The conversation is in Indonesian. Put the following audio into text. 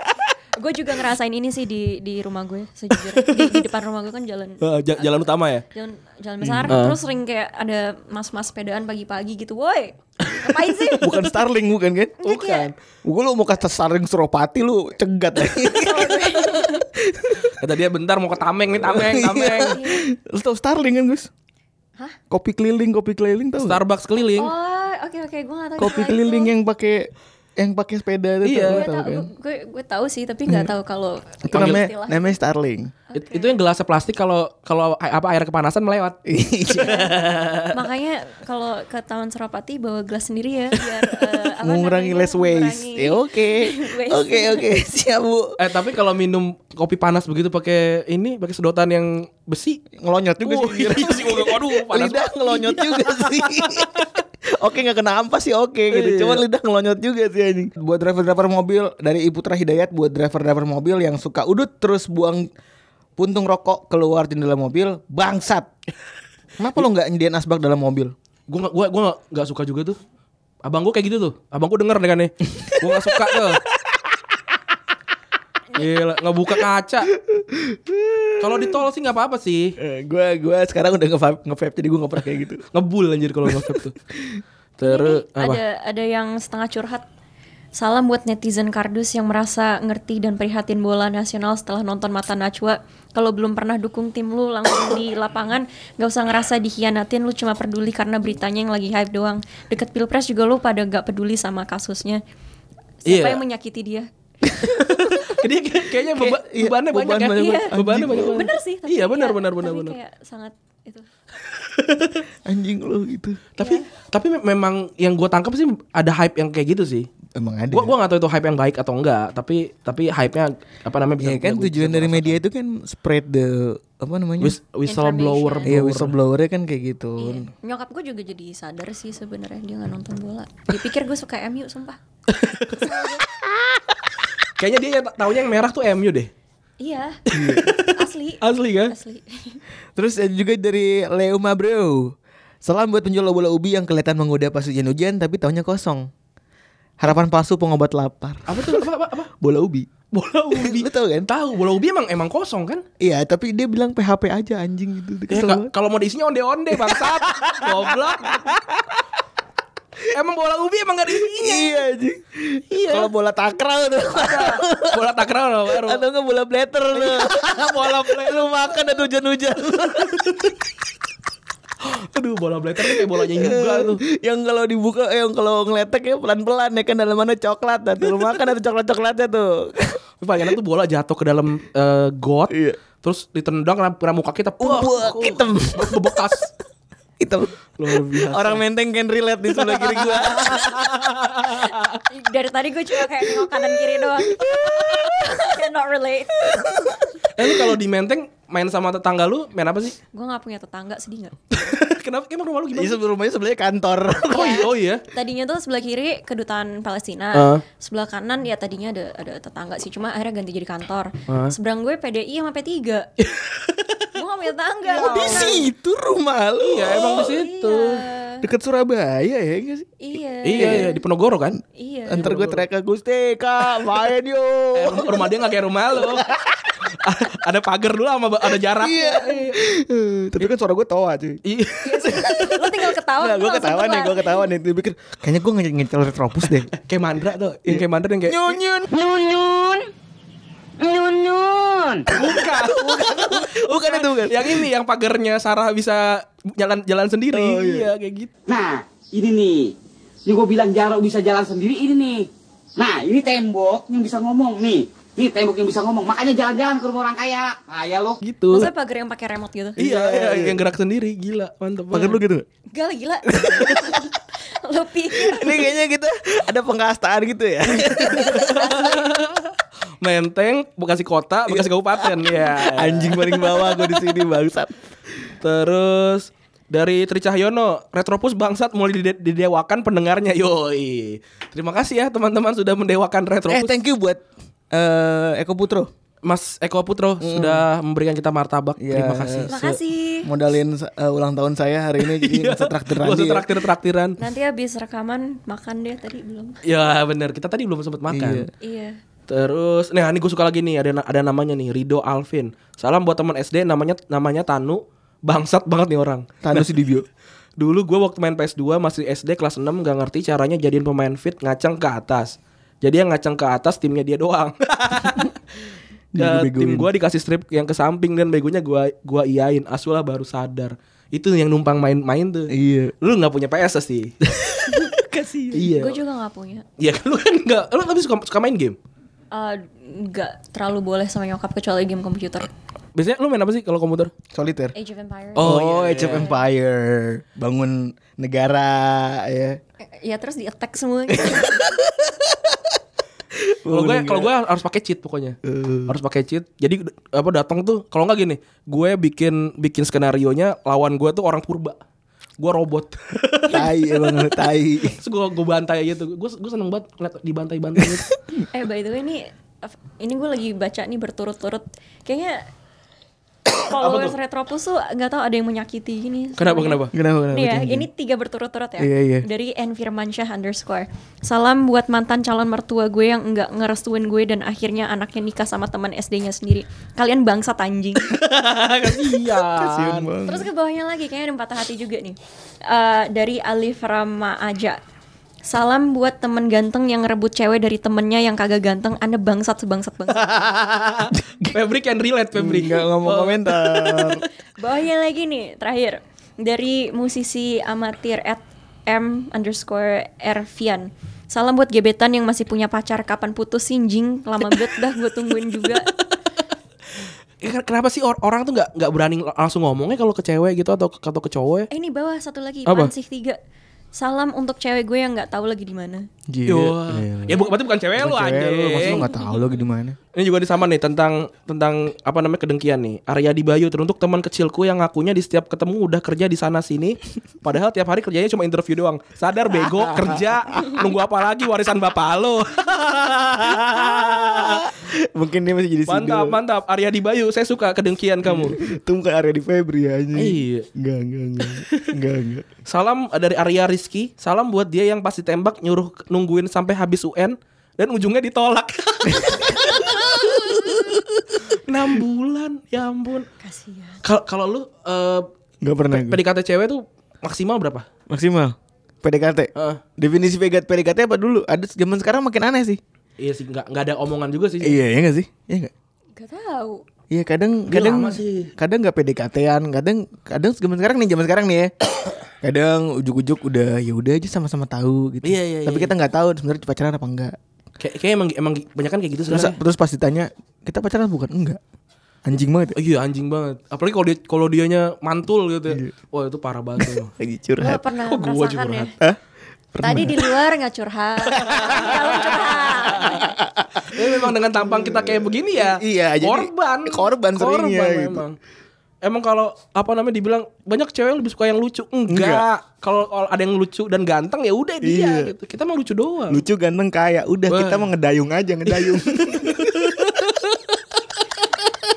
Gue juga ngerasain ini sih di, di rumah gue sejujurnya di, di depan rumah gue kan jalan Eh, ja- jalan utama ya. jalan jalan besar Hmm. terus sering kayak ada mas-mas sepedaan pagi-pagi gitu woi ngapain sih bukan Starling bukan kan Iya, kayak- gue lu mau kata Starling Suropati lu cegat Kata dia bentar mau ke Tameng nih, Tameng, Tameng. lu tau Starling kan Gus Hah? kopi keliling kopi keliling tau nggak? Starbucks keliling. oh oke oke gue nggak tahu kopi itu. keliling yang pakai yang pakai sepeda itu Iya. tuh, lu tahu Gue tau, kan? gue gue tahu sih tapi Hmm. nggak tahu kalau Itu istilah. namanya namanya Starling. It- Itu yang gelasnya plastik kalau kalau a- apa air kepanasan melewat. Makanya kalau ke Taman Suropati bawa gelas sendiri ya biar eh, apa Mengurangi namanya, less waste. mengurangi- Ya oke. Waste. Oke oke, siap Bu. Eh tapi kalau minum kopi panas begitu pakai ini pakai sedotan yang besi. Ngelonyot juga Oh, sih. iya sih, gue bilang, aduh, panas lidah ngelonyot juga sih. Oke nggak kena ampas sih oke gitu. Cuman lidah ngelonyot juga sih anjing. Buat driver-driver mobil dari Iputra Hidayat buat driver-driver mobil yang suka udut terus buang puntung rokok keluar jendela mobil, bangsat. Kenapa lo nggak nyediain asbak dalam mobil? Gue gak, gue gue gak, gak suka juga tuh. Abang gue kayak gitu tuh. Abang gue denger deh kan nih. Gue gak suka tuh. Gila, nggak buka kaca. Kalau di tol sih nggak apa-apa sih. gue gue Eh, sekarang udah nge nge jadi gue nggak pernah kayak gitu. Ngebul anjir kalau nge-vape tuh. Terus apa? Ada ada yang setengah curhat. Salam buat netizen kardus yang merasa ngerti dan prihatin bola nasional setelah nonton mata Najwa. Kalau belum pernah dukung tim lu langsung di lapangan, gak usah ngerasa dikhianatin. Lu cuma peduli karena beritanya yang lagi hype doang. Deket pilpres juga lu pada gak peduli sama kasusnya. Siapa Iya. yang menyakiti dia? Dia kayak- kayaknya beba- iya, bebannya beban banyak banyak ya. banget. Bebannya banyak banget. Bener sih. Iya benar kayak- benar benar tapi benar. Kayak sangat itu. Anjing lo gitu. Tapi iya. tapi me- memang yang gue tangkap sih ada hype yang kayak gitu sih. Emang ada. ya? Gue gua nggak tahu itu hype yang baik atau enggak, tapi tapi hype-nya apa namanya ya kan gua- tujuan dari media itu kan spread the apa namanya? Whis- whistleblower. Iya whistleblower kan kayak gitu. Iya. Nyokap gue juga jadi sadar sih sebenarnya dia nggak nonton bola. Dia pikir gue suka MU sumpah. Kayaknya dia yang- taunya yang merah tuh MU deh. Iya. Asli. Asli kan? Asli. Terus ada juga dari Leuma Bro. Salam buat penjual bola ubi yang kelihatan menggoda pas hujan-hujan tapi taunya kosong. Harapan palsu pengobat lapar. Apa tuh apa apa, apa? Bola ubi. Bola ubi. Lu tahu kan? Tahu bola ubi emang emang kosong kan? Iya, tapi dia bilang PHP aja anjing gitu. Dia Ya, kesel ka- banget. kalau mau diisinya onde-onde bangsat. Goblok. Emang bola ubi emang gak diisinya. Iya anjing. Iya. Kalau bola takraw tuh. bola takraw loh baru. Atau enggak bola blatter lu. Iya, bola blatter lu makan dan hujan-hujan. Aduh bola blatter tuh kayak bolanya juga tuh. yang kalau dibuka eh, yang kalau ngeletek ya pelan-pelan ya kan dalamannya coklat dah tuh. Lu makan ada coklat-coklatnya tuh. Tapi Paling enak tuh bola jatuh ke dalam eh, got. Iya. Terus ditendang kena, kena muka kita. Wah, Wah, hitam. Bebekas. Itu Luar biasa. orang menteng can relate di sebelah kiri gua. Dari tadi gue cuma kayak nengok kanan kiri doang. Cannot relate. Eh lu kalau di Menteng main sama tetangga lu main apa sih? Gue nggak punya tetangga sedih nggak? Kenapa emang rumah lu Di gimana? sih? sebelum rumahnya sebelahnya Iya, kantor. Iya, Oh iya, oh iya. Tadinya tuh sebelah kiri kedutaan Palestina, Ah. sebelah kanan ya tadinya ada ada tetangga sih, cuma akhirnya ganti jadi kantor. Seberang gue PDI sama P3. gue gak punya tetangga. Oh, di situ rumah lu. Iya, emang di situ. Deket Surabaya ya enggak sih? Iya. Iya, iya, di Penogoro kan? Iya. Ntar gue track ke Gusti, Kak, main Rum- yuk. rumah dia gak kayak rumah lu. ada pagar dulu sama ba- ada jarak. Iya. Eh, Tapi kan suara gue toa cuy. Iya. Lo tinggal ketawa. Nah, gue langsung ketawa nih, keluar. gue ketawa nih. Dia pikir kayaknya gue nge- ngecel retropus deh. kayak mandra tuh, yang kayak mandra yang kayak Nyun. bukan, bukan, Bukan itu, kan bukan. Ya, Yang ini yang pagarnya Sarah bisa jalan jalan sendiri. Oh, iya, iya. kayak gitu. Nah, ini nih. Ini gue bilang jarak bisa jalan sendiri ini nih. Nah, ini tembok yang bisa ngomong nih. Ini tembok yang bisa ngomong. Makanya jalan-jalan ke rumah orang kaya. Kaya lo. Gitu. Maksudnya pagar yang pakai remote gitu. Iya, iya, yang gerak sendiri, gila, mantep Pagar lu banget. gitu. nggak? Gila gila. Lo pikir Ini kayaknya kita ada pengkastaan gitu ya. Menteng, Bekasi Kota, Bekasi Kabupaten, ya. Anjing paling bawah gue di sini bangsat. Terus dari Tri Cahyono, Retropus bangsat mulai dide- didewakan pendengarnya. Yoi. Terima kasih ya teman-teman sudah mendewakan Eh, Retropus. thank you buat eh, Eko Putro. Mas Eko Putro sudah memberikan kita martabak. Hmm. Iya, Terima kasih. eh, Makasih. Modalin eh, ulang tahun saya hari ini jadi masa traktiran Iya. Gua usah dia. traktir-traktiran. nanti habis rekaman makan deh tadi belum. Ya bener, kita tadi belum sempat makan. Iya. Terus, nah ini gue suka lagi nih ada ada namanya nih Rido Alvin. Salam buat teman SD namanya namanya Tanu. Bangsat banget nih orang. Tanu Sudibyo. Dulu gue waktu main PS2 masih SD kelas 6 gak ngerti caranya jadiin pemain fit ngaceng ke atas. Jadi yang ngaceng ke atas timnya dia doang. Ya, tim gue dikasih strip yang ke samping dan begonya gue gua iain. Asulah baru sadar. Itu yang numpang main-main tuh. Iya. Lu nggak punya PS sih. Kasih. Iya. Gue juga nggak punya. Ya kan lu kan enggak lu tapi suka suka main game. Eh, Nggak terlalu boleh sama nyokap kecuali game komputer. Biasanya lu main apa sih kalau komputer? Soliter. Age of Empires. Oh, iya, Age of Empire, bangun negara ya. Eh, Ya terus di attack semua. gitu. Kalau Oh, gue kalau gue harus pakai cheat pokoknya. Eh. Harus pakai cheat. Jadi apa datang tuh kalau nggak gini, gue bikin bikin skenario nya lawan gue tuh orang purba. Gue robot. Tai emang lu, tai. Terus gue gue bantai gitu. Gue gue seneng banget ngeliat dibantai-bantai gitu. eh by the way ini ini gue lagi baca nih berturut-turut. Kayaknya followers Retropus tuh nggak tahu ada yang menyakiti gini. Kenapa kenapa? Kenapa kenapa? Nih ya, Cing? ini tiga berturut-turut ya. Iya, iya. Dari Envirmansyah underscore. Salam buat mantan calon mertua gue yang nggak ngerestuin gue dan akhirnya anaknya nikah sama teman SD-nya sendiri. Kalian bangsa anjing. Kasihan. Kasihan banget. Terus ke bawahnya lagi kayaknya ada yang patah hati juga nih. Eh, dari Alif Rama aja. Salam buat temen ganteng yang ngerebut cewek dari temennya yang kagak ganteng. Anda bangsat sebangsat bangsat. Fabric and relate Oh. Fabric. Enggak ngomong komentar. bawahnya lagi nih terakhir dari musisi amatir at m underscore ervian. Salam buat gebetan yang masih punya pacar. Kapan putus sinjing? Lama banget dah gue tungguin juga. Eh, ken- Kenapa sih or- orang tuh nggak nggak berani lang- langsung ngomongnya kalau ke cewek gitu atau ke, atau ke cowok? Iya. ya? Eh ini bawah satu lagi Apa? Pansih tiga. Salam untuk cewek gue yang nggak tahu lagi di mana. Gila. Yo. Ya bukan berarti bukan cewek Iya. Bukan lu cewek lu, Maksud lu anjing. gak tau lu lagi di mana? Ini juga ada sama nih tentang tentang apa namanya kedengkian nih. Arya di Bayu teruntuk teman kecilku yang ngakunya di setiap ketemu udah kerja di sana sini, padahal tiap hari kerjanya cuma interview doang. Sadar bego kerja nunggu apa lagi warisan bapak lo. Mungkin dia masih jadi mantap single. mantap Arya di Bayu, saya suka kedengkian kamu. Itu bukan area di Febri anjing. Iya. Enggak, enggak, enggak. Enggak, enggak. Salam dari Arya Rizky. Salam buat dia yang pas ditembak nyuruh nungguin sampai habis UN dan ujungnya ditolak. 6 bulan, ya ampun. Kasihan. Kal- Kalau lu eh, Enggak pernah gue. PDKT cewek tuh maksimal berapa? Maksimal. PDKT. Heeh. Definisi PDKT PDKT apa dulu? Ada zaman sekarang makin aneh sih. Iya sih, nggak nggak ada omongan juga sih. Iya, iya enggak sih? Iya enggak? Gak tahu. Iya kadang Dia kadang lama sih. kadang nggak PDKT-an, kadang kadang zaman sekarang nih zaman sekarang nih ya. kadang ujuk-ujuk udah ya udah aja sama-sama tahu gitu. Iya, iya, Tapi iya. kita nggak tahu sebenarnya pacaran apa enggak. Kayak kayak emang emang banyak kan kayak gitu Terus sebenarnya. terus pas ditanya, kita pacaran bukan? Enggak. Anjing banget. ya. Oh iya anjing banget. Apalagi kalau dia kalau dianya mantul gitu. ya. Wah, itu parah banget. emang. Lagi Lo curhat. pernah Kok gua merasakan ya? curhat? Hah? Tadi di luar nggak curhat, di dalam Iya, curhat. Ya memang dengan tampang kita kayak begini ya. Iya, jadi korban. korban seringnya gitu. memang. Emang kalau apa namanya dibilang banyak cewek yang lebih suka yang lucu. Enggak. Enggak. Kalau kalau ada yang lucu dan ganteng ya udah dia Iya. gitu. Kita mah lucu doang. Lucu ganteng kaya. Udah Wah. kita mau ngedayung aja, ngedayung.